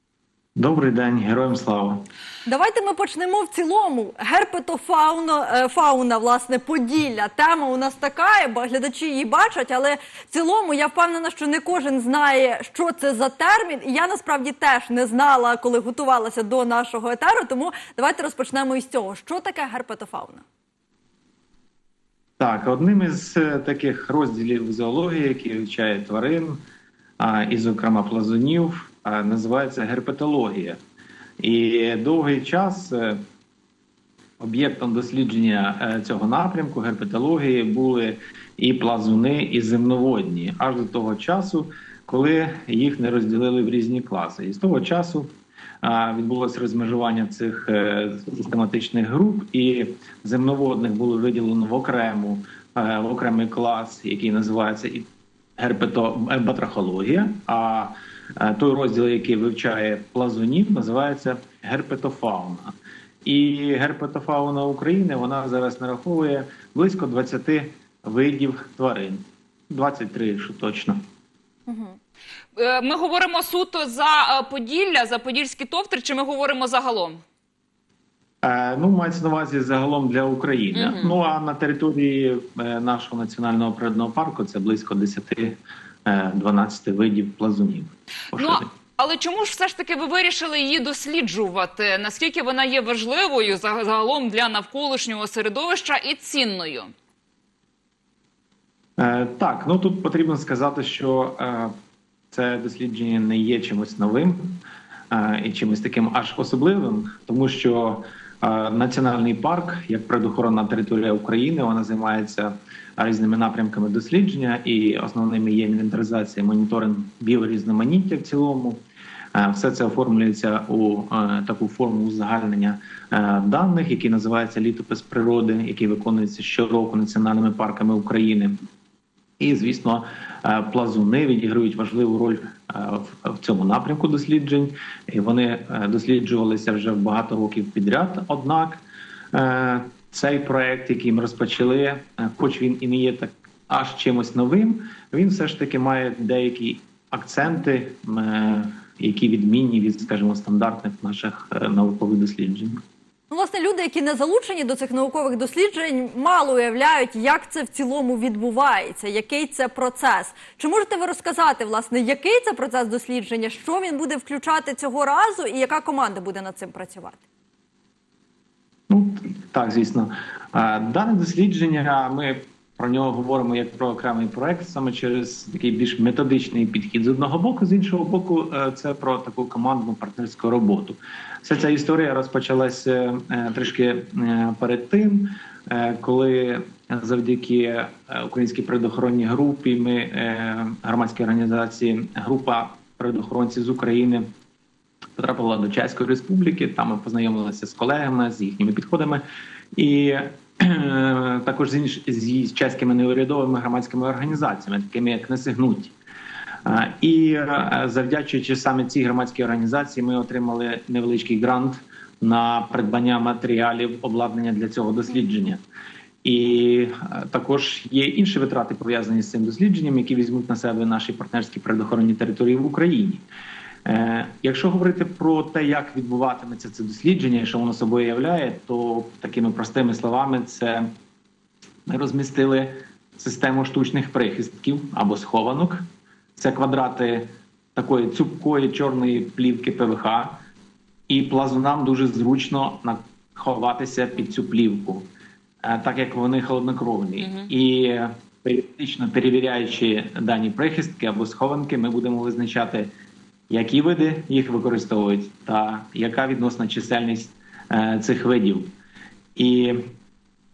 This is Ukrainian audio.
Добрий день, героям слава. Давайте ми почнемо в цілому. Герпетофауна, е, фауна, власне, Поділля. Тема у нас така, бо глядачі її бачать, але в цілому я впевнена, що не кожен знає, що це за термін. І я насправді теж не знала, коли готувалася до нашого етеру. Тому давайте розпочнемо із цього. Що таке герпетофауна? Так, одним із е, таких розділів зоології, який вивчає тварин, а, і, зокрема, плазунів, а, називається герпетологія. І довгий час е, об'єктом дослідження е, цього напрямку герпетології були і плазуни, і земноводні, аж до того часу, коли їх не розділили в різні класи. І з того часу відбулося розмежування цих е, систематичних груп, і земноводних було виділено в окрему е, в окремий клас, який називається герпетобатрахологія. А е, той розділ, який вивчає плазунів, називається герпетофауна. І герпетофауна України вона зараз нараховує близько 20 видів тварин. 23, якщо точно. Е, Ми говоримо суто за е, Поділля, за подільські товтри, чи ми говоримо загалом? Е, Ну, мається на увазі загалом для України. Мгм. Ну а на території е, нашого національного природного парку це близько 10-12 видів плазунів. Ну, але чому ж все ж таки ви вирішили її досліджувати? Наскільки вона є важливою загалом для навколишнього середовища і цінною? Е, Так, ну тут потрібно сказати, що е, це дослідження не є чимось новим і чимось таким аж особливим, тому що національний парк, як природоохоронна територія України, вона займається різними напрямками дослідження, і основними є інвентаризація, моніторинг біорізноманіття в цілому. Все це оформлюється у таку форму узагальнення даних, який називається літопис природи, який виконується щороку національними парками України. І, звісно, е, плазуни відіграють важливу роль е, в- цьому напрямку досліджень. І вони е, досліджувалися вже багато років підряд. Однак цей проект, який ми розпочали, хоч він і не є так аж чимось новим, він все ж таки має деякі акценти, які відмінні від, скажімо, стандартних наших наукових досліджень. Ну, власне, люди, які не залучені до цих наукових досліджень, мало уявляють, як це в цілому відбувається, який це процес. Чи можете ви розказати, власне, який це процес дослідження, що він буде включати цього разу, і яка команда буде над цим працювати? Ну так, звісно, Е, дане дослідження. Ми про нього говоримо як про окремий проект, саме через такий більш методичний підхід з одного боку, з іншого боку, е, це про таку командну партнерську роботу. Вся ця історія розпочалася е, трішки е, перед тим, коли завдяки українській природоохоронній групі, ми громадській організації, група природоохоронців з України потрапила до Чеської республіки. Там ми познайомилися з колегами, з їхніми підходами, і також з інш з чеськими неурядовими громадськими організаціями, такими як Несигнуті. Е, І е, завдячуючи саме цій громадській організації, ми отримали невеличкий грант на придбання матеріалів обладнання для цього дослідження. І е, також є інші витрати пов'язані з цим дослідженням, які візьмуть на себе наші партнерські природоохоронні території в Україні. Е, Якщо говорити про те, як відбуватиметься це дослідження, і що воно собою являє, то такими простими словами, це ми розмістили систему штучних прихистків або схованок. Це квадрати такої цупкої чорної плівки ПВХ, і плазунам дуже зручно ховатися під цю плівку, е, так як вони холоднокровні. Мгм. І періодично перевіряючи дані прихистки або схованки, ми будемо визначати, які види їх використовують, та яка відносна чисельність е, цих видів. І